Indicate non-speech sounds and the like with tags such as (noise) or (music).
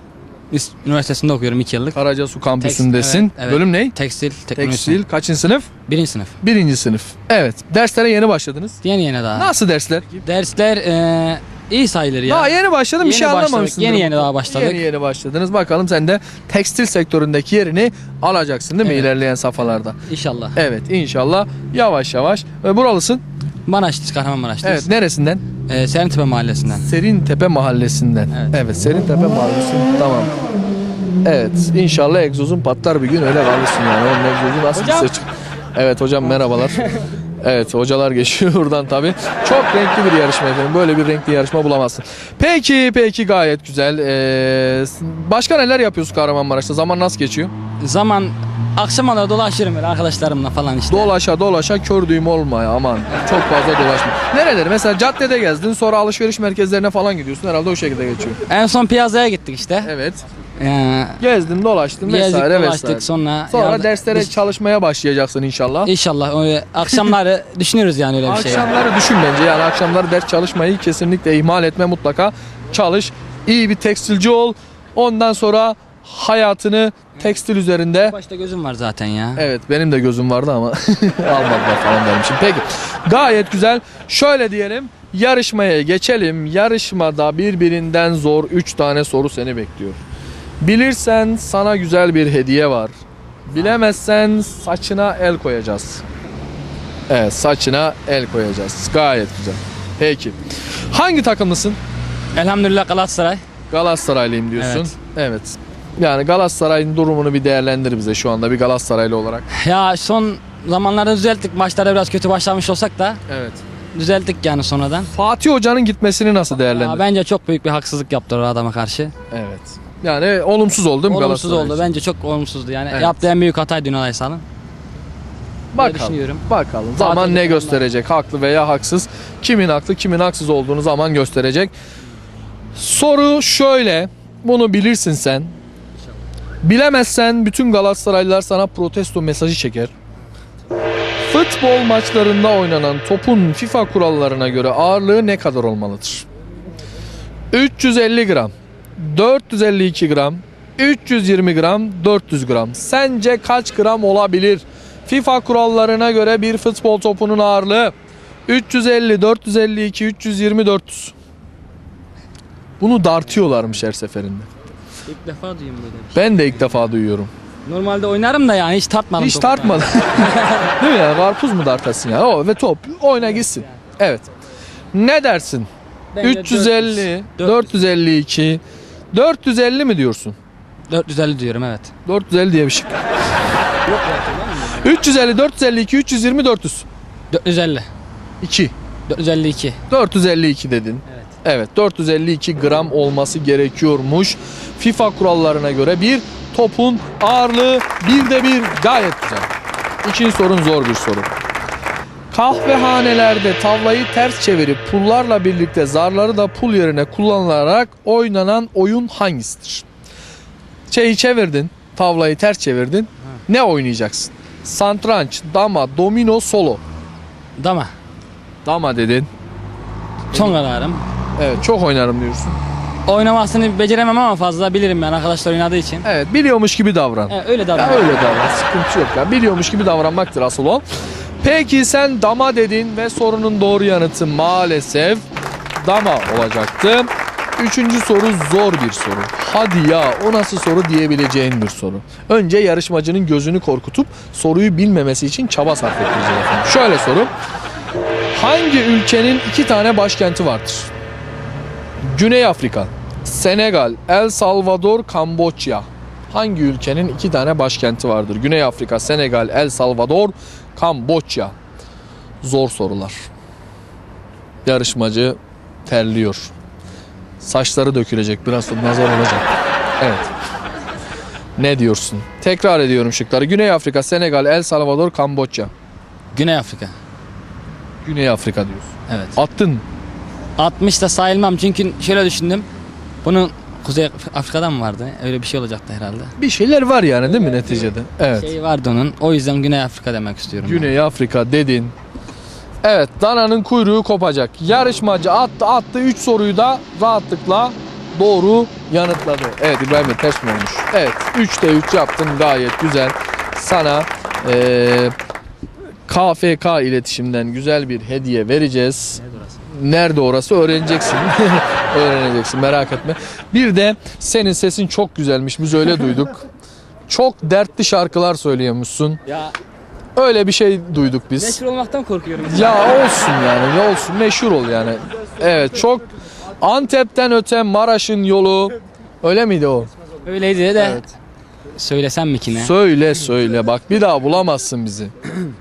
Üs- Üniversitesi'nde okuyorum 2 yıllık. Karacasu kampüsündesin. Evet, evet. Bölüm ne? Tekstil, teknoloji. Tekstil. Kaçıncı sınıf? Birinci sınıf. Birinci sınıf. Evet. Derslere yeni başladınız. Yeni yeni daha. Nasıl dersler? Dersler e, iyi sayılır ya. Daha yeni başladın bir Yeni şey başladık, anlamamışsın. yeni yeni daha başladık. Yeni yeni başladınız. Bakalım sen de tekstil sektöründeki yerini alacaksın değil mi Evet. ilerleyen safhalarda? İnşallah. Evet inşallah yavaş yavaş. Ve buralısın. Maraş'tayız, Kahramanmaraş'tayız. Evet neresinden? Evet. E, Serintepe Mahallesi'nden. Serintepe mahallesinden. Evet, Evet. Serintepe mahallesi. Tamam. Evet inşallah egzozun patlar bir gün öyle kalırsın yani. Onun egzozu nasıl Hocam. bir seçim? Evet hocam merhabalar. (laughs) Evet hocalar geçiyor (laughs) buradan tabii. Çok renkli bir yarışma efendim. Böyle bir renkli yarışma bulamazsın. Peki peki gayet güzel. Ee, başka neler yapıyorsun Kahramanmaraş'ta? Zaman nasıl geçiyor? Zaman akşam oluyor dolaşıyorum böyle arkadaşlarımla falan işte. Dolaşa dolaşa kör düğüm olma ya aman. Çok fazla dolaşma. Nereleri? Mesela caddede gezdin sonra alışveriş merkezlerine falan gidiyorsun. Herhalde o şekilde geçiyor. en son piyazaya gittik işte. Evet. Ee, Gezdin dolaştın gezdik vesaire dolaştık vesaire. sonra. Sonra yardım- derslere Biz- çalışmaya başlayacaksın inşallah. İnşallah öyle akşamları (laughs) düşünüyoruz yani öyle bir şey. Akşamları düşün bence yani akşamları ders çalışmayı kesinlikle ihmal etme mutlaka çalış. İyi bir tekstilci ol. Ondan sonra hayatını tekstil üzerinde Başta gözüm var zaten ya. Evet benim de gözüm vardı ama (laughs) almadılar falan için. Peki gayet güzel. Şöyle diyelim yarışmaya geçelim. Yarışmada birbirinden zor 3 tane soru seni bekliyor. Bilirsen sana güzel bir hediye var. Bilemezsen saçına el koyacağız. Evet saçına el koyacağız. Gayet güzel. Peki. Hangi takımlısın? Elhamdülillah Galatasaray. Galatasaraylıyım diyorsun. Evet. Yani Galatasaray'ın durumunu bir değerlendir bize şu anda bir Galatasaraylı olarak. Ya son zamanlarda düzelttik. Maçlarda biraz kötü başlamış olsak da Evet. düzelttik yani sonradan. Fatih Hoca'nın gitmesini nasıl? Ya bence çok büyük bir haksızlık yaptılar adama karşı. Evet. Yani olumsuz oldu değil mi Olumsuz Galatasaray oldu. için? Bence çok olumsuzdu. Yani Evet. yaptığı en büyük hataydı Ünal Aysal'ın. Bakalım. düşünüyorum. Bakalım. Zaman Fatih ne Hoca'nın gösterecek? Haklı veya haksız. Kimin haklı, kimin haksız olduğunu zaman gösterecek. Soru şöyle. Bunu bilirsin sen. Bilemezsen bütün Galatasaraylılar sana protesto mesajı çeker. Futbol maçlarında oynanan topun FIFA kurallarına göre ağırlığı ne kadar olmalıdır? 350 gram, 452 gram, 320 gram, 400 gram. Sence kaç gram olabilir? FIFA kurallarına göre bir futbol topunun ağırlığı 350, 452, 320, 400. Bunu dartıyorlarmış her seferinde. İlk defa duyuyorum böyle bir şey. Ben de ilk defa duyuyorum. Normalde oynarım da yani hiç tartmadım. Hiç topu. tartmadı. (laughs) Değil mi ya? Karpuz mu dartasın ya? O ve top oyna gitsin. Evet. Ne dersin? Bence 350, 400. 452, 450 mi diyorsun? 450 diyorum evet. 450 diye bir şey. 350, 452, 320, 400. 450. 2. 452. 452 dedin. Evet. Evet 452 gram olması gerekiyormuş. FIFA kurallarına göre bir topun ağırlığı birde bir gayet güzel. İkinci sorun zor bir soru. Kahvehanelerde tavlayı ters çevirip pullarla birlikte zarları da pul yerine kullanılarak oynanan oyun hangisidir? Şeyi çevirdin, tavlayı ters çevirdin. Ne oynayacaksın? Santranç, dama, domino, solo. Dama. Dama dedin. Son kararım. Evet çok oynarım diyorsun. Oynamasını beceremem ama fazla bilirim ben arkadaşlar oynadığı için. Evet biliyormuş gibi davran. Evet, öyle Ya davran. öyle davran sıkıntı yok ya. Biliyormuş gibi davranmaktır asıl o. Peki sen dama dedin ve sorunun doğru yanıtı maalesef dama olacaktı. Üçüncü soru zor bir soru. Hadi ya o nasıl soru diyebileceğin bir soru. Önce yarışmacının gözünü korkutup soruyu bilmemesi için çaba sarf ettireceğiz efendim. Şöyle soru. Hangi ülkenin iki tane başkenti vardır? Güney Afrika, Senegal, El Salvador, Kamboçya. Hangi ülkenin iki tane başkenti vardır? Güney Afrika, Senegal, El Salvador, Kamboçya. Zor sorular. Yarışmacı terliyor. Saçları dökülecek. Biraz sonra nazar olacak. Evet. Ne diyorsun? Tekrar ediyorum şıkları. Güney Afrika, Senegal, El Salvador, Kamboçya. Güney Afrika. Güney Afrika diyorsun. Evet. Attın. 60 da sayılmam çünkü şöyle düşündüm. Bunun Kuzey Afrika'da mı vardı? Öyle bir şey olacaktı herhalde. Bir şeyler var yani değil mi neticede? Evet. Şey vardı onun. O yüzden Güney Afrika demek istiyorum. ben. Güney Afrika dedin. Evet dananın kuyruğu kopacak. Yarışmacı attı attı 3 soruyu da rahatlıkla doğru yanıtladı. Evet İbrahim Bey ters mi olmuş? Evet 3'te 3 yaptın gayet güzel. Sana eee KFK iletişimden güzel bir hediye vereceğiz. Nerede orası öğreneceksin. (laughs) öğreneceksin merak etme. Bir de senin sesin çok güzelmiş biz öyle duyduk. (laughs) Çok dertli şarkılar söylüyormuşsun. Ya Öyle bir şey duyduk biz. meşhur olmaktan korkuyorum. Ya olsun yani ne olsun meşhur ol yani. Evet çok Antep'ten öte Maraş'ın yolu öyle miydi o? Öyleydi de Evet. söylesem mi ki ne? Söyle söyle bak bir daha bulamazsın bizi.